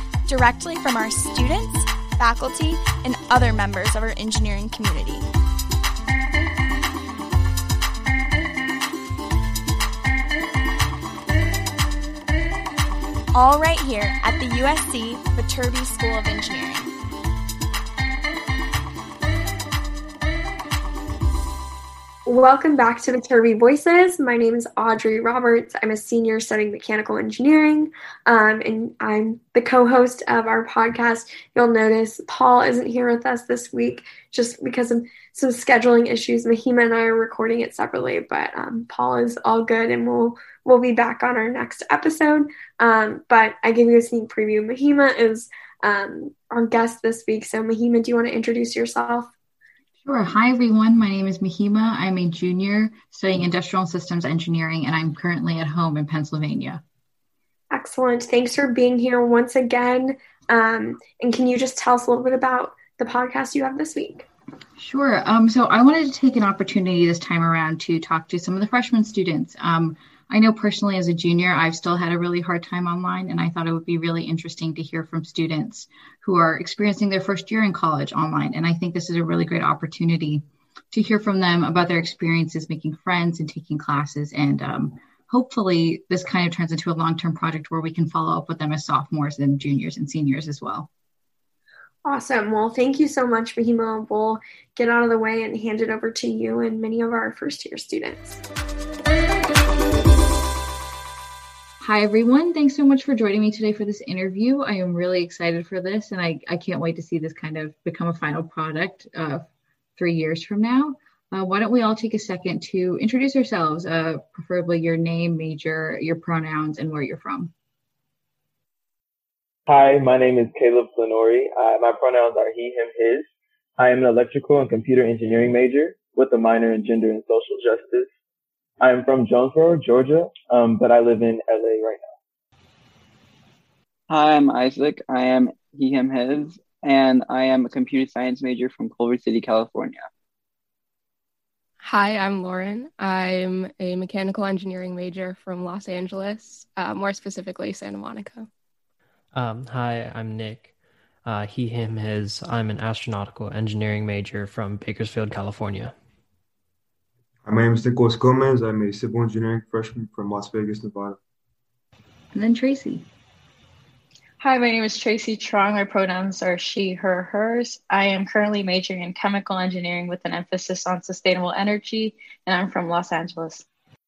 Directly from our students, faculty, and other members of our engineering community. All right here at the USC Viterbi School of Engineering. Welcome back to the Viterbi Voices. My name is Audrey Roberts. I'm a senior studying mechanical engineering, um, and I'm the co-host of our podcast. You'll notice Paul isn't here with us this week just because of some scheduling issues. Mahima and I are recording it separately, but um, Paul is all good, and we'll we'll be back on our next episode. Um, but I give you a sneak preview. Mahima is um, our guest this week. So Mahima, do you want to introduce yourself? Sure. Hi, everyone. My name is Mahima. I'm a junior studying industrial systems engineering, and I'm currently at home in Pennsylvania. Excellent. Thanks for being here once again. Um, and can you just tell us a little bit about the podcast you have this week? Sure. Um, so I wanted to take an opportunity this time around to talk to some of the freshman students. Um, I know personally as a junior, I've still had a really hard time online, and I thought it would be really interesting to hear from students who are experiencing their first year in college online. And I think this is a really great opportunity to hear from them about their experiences making friends and taking classes. And um, hopefully, this kind of turns into a long term project where we can follow up with them as sophomores and juniors and seniors as well. Awesome. Well, thank you so much, Mahima. We'll get out of the way and hand it over to you and many of our first year students. Hi, everyone. Thanks so much for joining me today for this interview. I am really excited for this, and I, I can't wait to see this kind of become a final product uh, three years from now. Uh, why don't we all take a second to introduce ourselves, uh, preferably your name, major, your pronouns, and where you're from. Hi, my name is Caleb Flanori. My pronouns are he, him, his. I am an electrical and computer engineering major with a minor in gender and social justice. I'm from Jonesboro, Georgia, um, but I live in LA right now. Hi, I'm Isaac. I am he, him, his, and I am a computer science major from Culver City, California. Hi, I'm Lauren. I'm a mechanical engineering major from Los Angeles, uh, more specifically Santa Monica. Um, hi, I'm Nick. Uh, he, him, his. I'm an astronautical engineering major from Bakersfield, California. My name is Nicholas Gomez. I'm a civil engineering freshman from Las Vegas, Nevada. And then Tracy. Hi, my name is Tracy Trong. My pronouns are she, her, hers. I am currently majoring in chemical engineering with an emphasis on sustainable energy, and I'm from Los Angeles.